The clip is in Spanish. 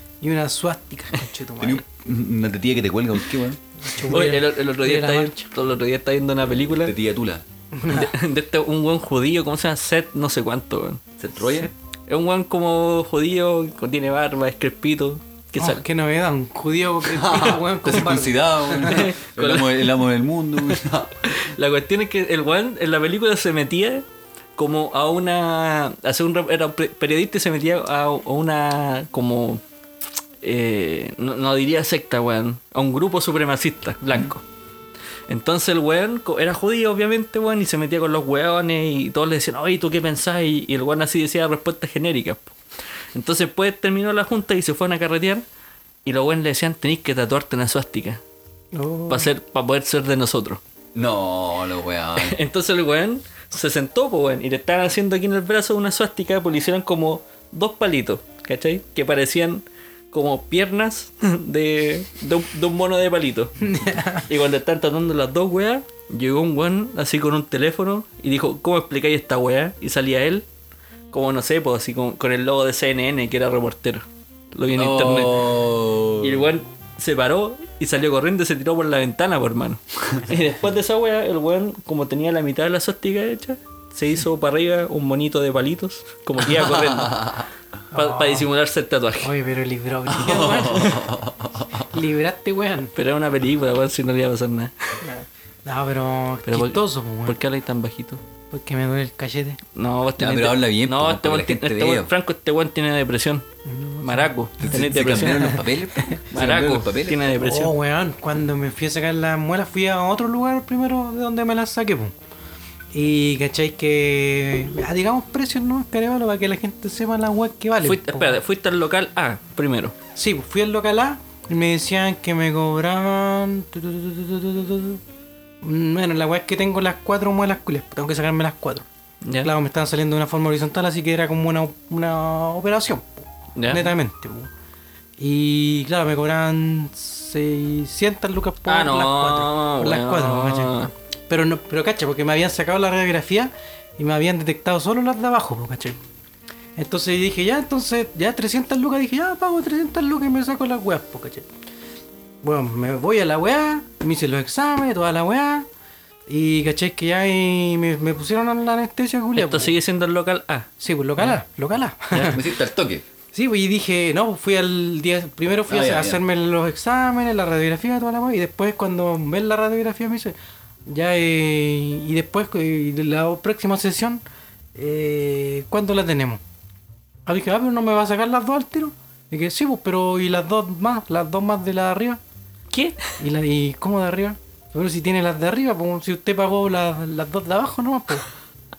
Y una suástica, conchetumadre. Tenía un- una tetilla que te cuelga, ¿por qué, weón? Oye, el, el otro día Mira la está mancha. el otro día está viendo una película de, Tetilla tula. de este- un buen judío, ¿cómo se llama? Seth no sé cuánto, weón. ¿Se enrolla? Es un buen como judío, con- tiene barba, es crespito. Que Oh, sal- qué novedad, un judío que weón, Está con barba. circuncidado, weón. el, amo, el amo del mundo. weón. La cuestión es que el weón en la película se metía como a una. Hace un, rep- era un pre- periodista y se metía a, a una. como. eh, no, no diría secta, weón. A un grupo supremacista blanco. Entonces el weón co- era judío, obviamente, weón, y se metía con los weones y todos le decían, oye, ¿tú qué pensás? Y, y el weón así decía respuestas genéricas. po. Entonces después terminó la junta y se fueron a carretear y los weones le decían, tenéis que tatuarte una suástica Oh, para poder ser de nosotros. No, lo weón. Entonces el weón se sentó, pues weón, y le estaban haciendo aquí en el brazo una suástica, pues le hicieron como dos palitos, ¿cachai? Que parecían como piernas de, de, un, de un mono de palito. y cuando están tratando las dos weas, llegó un weón así con un teléfono y dijo, ¿cómo explicáis esta wea? Y salía él, como no sé, pues así con, con el logo de CNN, que era reportero. Lo vi en internet. Oh. Y el weón se paró y salió corriendo y se tiró por la ventana, por hermano. y después de esa wea, el weón, como tenía la mitad de la sóstica hecha, se hizo para arriba un monito de palitos, como que iba corriendo. Para disimularse el tatuaje. Oh. Oye, pero libró, brillo, weón. Libraste, weón. Pero era una película, weón, si no le iba a pasar nada. No, pero, Pero por- chistoso, po, weón. ¿Por qué habláis tan bajito? Porque me duele el cachete. No, vos tenés pero de- habla bien, No, po, este para weón que la tiene- gente este vea. weón- Franco, este weón tiene depresión. Maraco, ¿Se, tenés se cambiaron los depresión. papeles? po? ¿Se cambiaron Maraco, los papeles? tiene Oh, depresión. weón, cuando me fui a sacar las muelas fui a otro lugar primero de donde me las saqué, po. Y cachai que. ah, digamos precios, ¿no? Carevalo, para que la gente sepa la web que vale. Fuiste, espérate, fuiste al local A primero. Sí, pues fui al local A y me decían que me cobraban. tu, tu, tu, tu, tu, tu, tu, tu. Mm, Bueno, la weá es que tengo las cuatro muelas culias, tengo que sacarme las cuatro. ¿Ya? Claro, me estaban saliendo de una forma horizontal, así que era como una, una operación, po, ¿Ya? netamente. po. Y claro, me cobran 600 lucas por Ah, las no, cuatro. Por las weón. cuatro, ¿cachai? Pero, no, pero cacha, porque me habían sacado la radiografía Y me habían detectado solo las de abajo, po, ¿cachai? Entonces dije, ya, entonces, ya 300 lucas. Dije, ya, pago 300 lucas y me saco las weas, po, ¿cachai? Bueno, me voy a la weá, me hice los exámenes, toda la weá. Y caché que ya y me, me pusieron la anestesia, Julia. Esto sigue siendo el local A. Sí, pues local A, local A. Me hiciste al toque. Sí, pues y dije, no, pues fui al día, primero fui Ah, a ya, ya. hacerme los exámenes, la radiografía, toda la weá, y después cuando ven la radiografía me dice, ya, eh, y después, eh, de la próxima sesión, eh, ¿cuándo la tenemos? Ah, dije, ah, pero no me va a sacar las dos al tiro. Dije, sí, pues, pero y las dos más, las dos más de la de arriba. ¿Qué? ¿Y, la, y cómo de arriba? Pero si tiene las de arriba, pues, si usted pagó las, las dos de abajo nomás, pues.